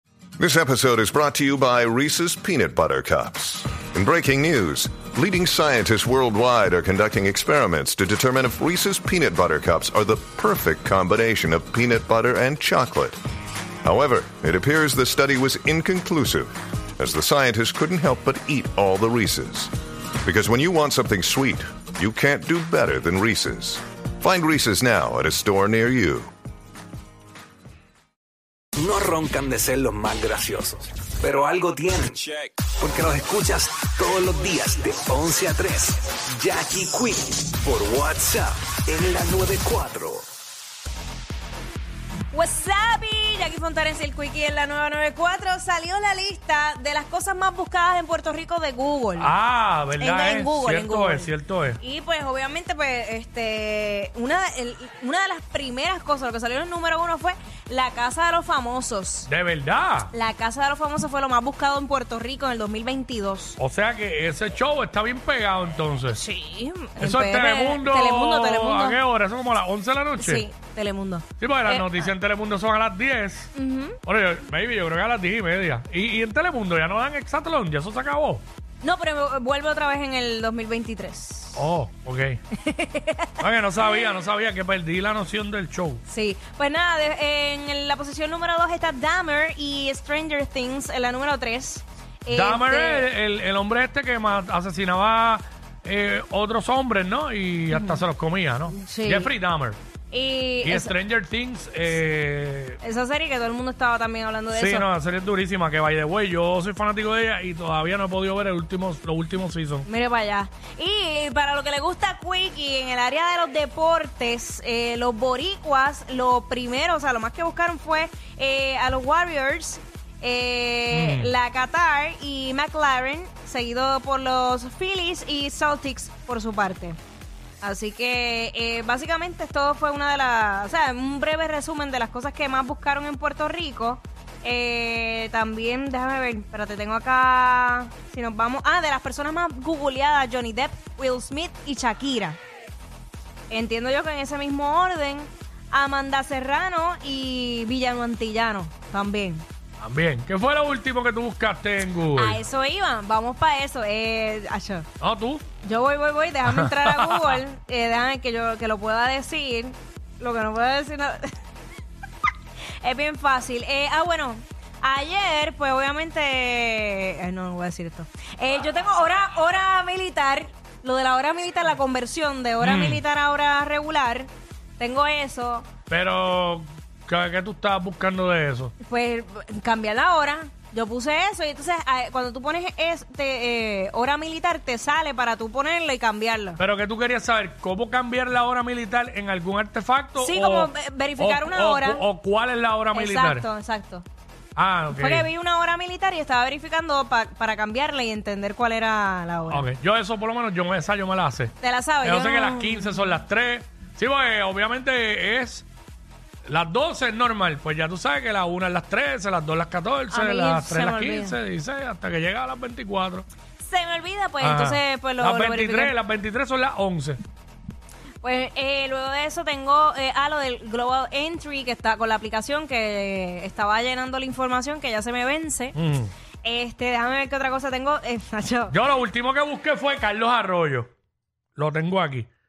This episode is brought to you by Reese's Peanut Butter Cups. In breaking news, leading scientists worldwide are conducting experiments to determine if Reese's Peanut Butter Cups are the perfect combination of peanut butter and chocolate. However, it appears the study was inconclusive, as the scientists couldn't help but eat all the Reese's. Because when you want something sweet, you can't do better than Reese's. Find Reese's now at a store near you. No roncan de ser los más graciosos, pero algo tienen. Porque los escuchas todos los días de 11 a 3. Jackie Quinn por WhatsApp en la 94. Wasabi, Jackie Fontanes y el Quickie en la 994. Salió la lista de las cosas más buscadas en Puerto Rico de Google. Ah, ¿verdad? En- en es? Google, en cierto Google. es, cierto es. Y pues obviamente, pues, este, una, el- una de las primeras cosas, lo que salió en el número uno fue la Casa de los Famosos. De verdad. La Casa de los Famosos fue lo más buscado en Puerto Rico en el 2022. O sea que ese show está bien pegado entonces. Sí. Eso es en PR, Telemundo. Telemundo, ¿A qué Telemundo. hora? Eso como a las 11 de la noche. Sí, Telemundo. Sí, porque las Eh, ¿Mm? noticias en Telemundo son a las 10. Bueno, yo, maybe yo creo que a las 10 y media. Y, y en Telemundo ya no dan Exatlón, ya eso se acabó. No, pero vuelve otra vez en el 2023. Oh, ok. Oye, no sabía, no sabía que perdí la noción del show. Sí, pues nada, de- en la posición número 2 está Dahmer y Stranger Things en la número 3. Dahmer Este, es el, el- el hombre este que ma- asesinaba eh, otros hombres, ¿no? Y hasta se los comía, ¿no? Sí. Jeffrey Dahmer. Y, Y esa, Stranger Things, eh, esa serie que todo el mundo estaba también hablando de sí, eso. no, la serie es durísima, que by the way, yo soy fanático de ella y todavía no he podido ver el último, los últimos seasons. Mire para allá. Y para lo que le gusta a Quickie, en el área de los deportes, eh, los boricuas, lo primero, o sea, lo más que buscaron fue eh, a los Warriors, Mm. eh, la Qatar y McLaren, seguido por los Phillies y Celtics por su parte. Así que eh, básicamente esto fue una de las, o sea, un breve resumen de las cosas que más buscaron en Puerto Rico. Eh, también, déjame ver, pero te tengo acá, si nos vamos, ah, de las personas más googleadas, Johnny Depp, Will Smith y Shakira. Entiendo yo que en ese mismo orden, Amanda Serrano y Villano Antillano también. También. ¿Qué fue lo último que tú buscaste en Google? A eso iban, vamos para eso. Eh, acho. No, tú. Yo voy, voy, voy, déjame entrar a Google, eh, déjame que yo que lo pueda decir. Lo que no puedo decir no- es bien fácil. Eh, ah, bueno, ayer, pues obviamente, eh, no, no voy a decir esto. Eh, yo tengo hora, hora militar, lo de la hora militar, la conversión de hora Mm. militar a hora regular, tengo eso, Pero, ¿qué, qué tú estabas buscando de eso? pues cambiar la hora. Yo puse eso y entonces ah, cuando tú pones este eh, hora militar te sale para tú ponerlo y cambiarlo. Pero que tú querías saber cómo cambiar la hora militar en algún artefacto. Sí, o- como ve- verificar o- una o- hora. O, cuál es la hora militar. Exacto, exacto. Ah, ok. Porque vi una hora militar y estaba verificando pa- para cambiarla y entender cuál era la hora. Ok, Yo eso por lo menos, yo esa yo me la sé. Te la sabes. Yo yo sé que no- las 15 son las 3. Sí, pues obviamente es. Las 12 es normal. Pues ya tú sabes que la 1 es las 13, las 2 las 14, A mí las se 3 me las olvida. 15, 16, hasta que llega a las 24. Se me olvida, pues Ajá. entonces pues lo, las lo 23, verifiqué. las 23 son las 11. Pues eh, luego de eso tengo eh, a lo del Global Entry que está con la aplicación que estaba llenando la información que ya se me vence. Mm. Este, déjame ver qué otra cosa tengo. Eh, Nacho. Yo lo último que busqué fue Carlos Arroyo. Lo tengo aquí.